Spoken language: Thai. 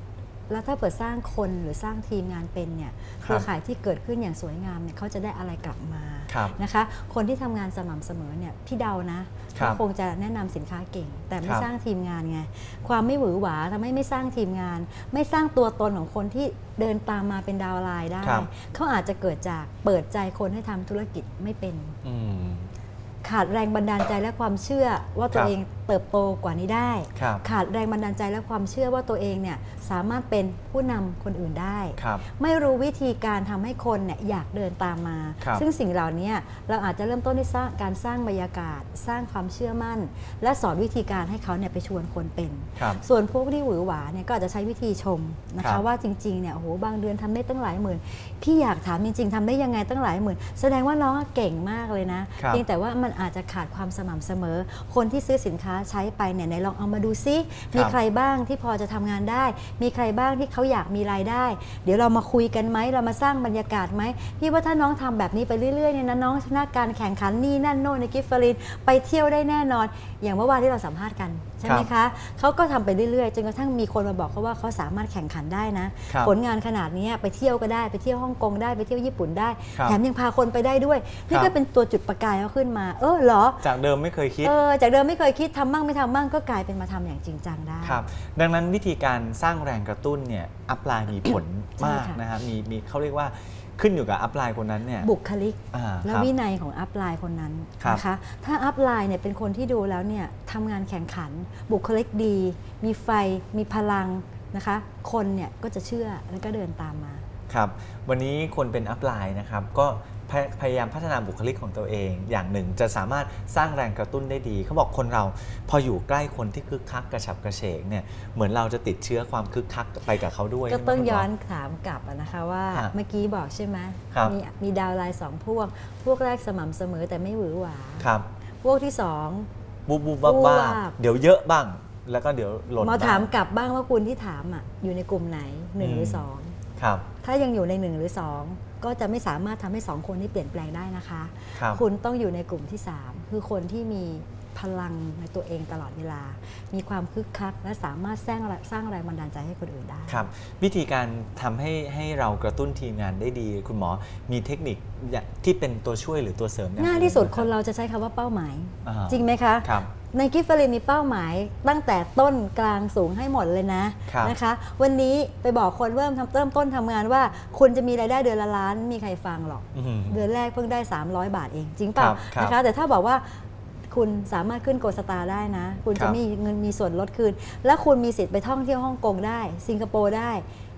แล้วถ้าเปิดสร้างคนหรือสร้างทีมงานเป็นเนี่ยเครือข่ายที่เกิดขึ้นอย่างสวยงามเนี่ยเขาจะได้อะไรกลับมาครับนะคะ คนที่ทำงานสม่ำเสมอเนี่ยพี่เดานะครัเขาบคงจะแนะนำสินค้าเก่ง แต่ไม่ครับสร้างทีมงานไงความไม่หวือหวาทำให้ไม่สร้างทีมงาน ไม่สร้างตัวตนของคนที่เดินตามมาเป็นดาวน์ไลน์ได้ครับเขาอาจจะเกิดจากเปิดใจคนให้ทำธุรกิจไม่เป็นอืมขาดแรงบันดาลใจและความเชื่อว่าตัควรับเอง เติบโตกว่านี้ได้ ครับ ขาดแรงบันดาลใจและความเชื่อว่าตัวเองเนี่ยสามารถเป็นผู้นำคนอื่นได้ ครับ ไม่รู้วิธีการทำให้คนเนี่ยอยากเดินตามมา ครับซึ่งสิ่งเหล่านี้เราอาจจะเริ่มต้นด้วยสร้างการสร้างบรรยากาศ สร้างความเชื่อมั่น และสอนวิธีการให้เขาเนี่ยไปชวนคนเป็น ครับส่วนพวกที่หวือหวาเนี่ยก็อาจจะใช้วิธีชมนะครัคะบ ว่าจริงๆเนี่ยโอ้โหบางเดือนทำได้ตั้งหลายหมื่นพี่อยากถามจริง ๆทำได้ยังไงตั้งหลายหมื่น แสดงว่าน้องเก่งมากเลยนะครับ เพียงแต่ว่ามันอาจจะขาดความสม่ำเสมอ คนที่ซื้อสินค้าใช้ไปเนี่ยไหนลองเอามาดูซิ มีใครบ้างที่พอจะทำงานได้ มีใครบ้างที่เขาอยากมีรายได้ เดี๋ยวเรามาคุยกันไหมเรามาสร้างบรรยากาศไหมพี่ว่าถ้าน้องทำแบบนี้ไปเรื่อยๆเนี่ยนะน้องชนะการแข่งขันนี่นั่นโน่นในกิฟฟรินไปเที่ยวได้แน่นอน อย่างเมื่อวานที่เราสัมภาษณ์กันใช่ไหมครับคะเขาก็ทำไปเรื่อยๆจนกระทั่งมีคนมาบอกเขาว่าเขาสามารถแข่งขันได้นะครับผลงานขนาดนี้ไปเที่ยวก็ได้ไปเที่ยวฮ่องกงได้ไปเที่ยวญี่ปุ่นได้ครับแถมยังพาคนไปได้ด้วยนี่ครัก็บเป็นตัวจุดประกายเขาขึ้นมา เออเหรอ จากเดิมไม่เคยคิดเออจากเดิมไม่เคยคิดทำมั่งไม่ทำมั่งก็กลายเป็นมาทำอย่างจริงจังได้ ครับ ดังนั้นวิธีการสร้างแรงกระตุ้นเนี่ยอัพไลน์มีผลใช่มากค่ะ นะครับมีมีเขาเรียกว่าขึ้นอยู่กับอัพไลน์คนนั้นเนี่ยบุคลิก อ่าและครับ วินัยของอัพไลน์คนนั้นครับนะคะ ถ้าอัพไลน์เนี่ยเป็นคนที่ดูแล้วเนี่ยทำงานแข่งขัน บุคลิกดี มีไฟ มีพลังนะคะ คนเนี่ยก็จะเชื่อแล้วก็เดินตามมา ครับ วันนี้คนเป็นอัพไลน์นะครับ ก็ พยพยายามพัฒนาบุคลิกของตัวเอง อย่างหนึ่งจะสามารถสร้างแรงกระตุ้นได้ดี เขาบอกคนเราพออยู่ใกล้คนที่คึกคักกระฉับกระเฉงเนี่ยเหมือนเราจะติดเชื้อความคึกคักไปกับเขาด้วยก็ใช่ไหมต้องคุณหมย้อนถามกลับอะนะคะว่าฮะเมื่อกี้บอกใช่ไหมครับมีมีดาวน์ไลน์สองพวก พวกแรกสม่ำเสมอแต่ไม่หวือหวาครับพวกที่สองบูบบูบ้าบูบบ้าวาบเดี๋ยวเยอะบ้างแล้วก็เดี๋ยวหล่นหมอถามบ้งกลับบ้างว่าคุณที่ถามอะอยู่ในกลุ่มไหนหนึ่งหรือมสอง ครับ ถ้ายังอยู่ในหนึ่งหรือสองก็จะไม่สามารถทำให้สองคนนี้เปลี่ยนแปลงได้นะคะครับคุณต้องอยู่ในกลุ่มที่ 3 คือคนที่มีพลังในตัวเองตลอดเวลา มีความคึกคัก และสามารถสร้างสร้างแรงบันดาลใจให้คนอื่นได้ ครับ วิธีการทำให้ให้เรากระตุ้นทีมงานได้ดี คุณหมอมีเทคนิคอย่างที่เป็นตัวช่วยหรือตัวเสริมองง่ายที่สุดอื่ไหมคนเราจะใช้คำว่าเป้าหมายอ่าจริงไหมคะครับ ในกิฟต์ฟรีมีเป้าหมายตั้งแต่ต้นกลางสูงให้หมดเลยนะครับ นะคะ วันนี้ไปบอกคนเริ่มทำเริ่มต้นทำงานว่า คุณจะมีรายได้เดือนละล้านไม่มีใครฟังหรอก อื้อหือเดือนแรกเพิ่งได้ 300 บาทเองจริงเปล่าครับครับนะคะ แต่ถ้าบอกว่าคุณสามารถขึ้นโกสตาร์ได้นะ คุณครัจะบมีเงินมีส่วนลดคืน และคุณมีสิทธิ์ไปท่องเที่ยวฮ่องกงได้ สิงคโปร์ได้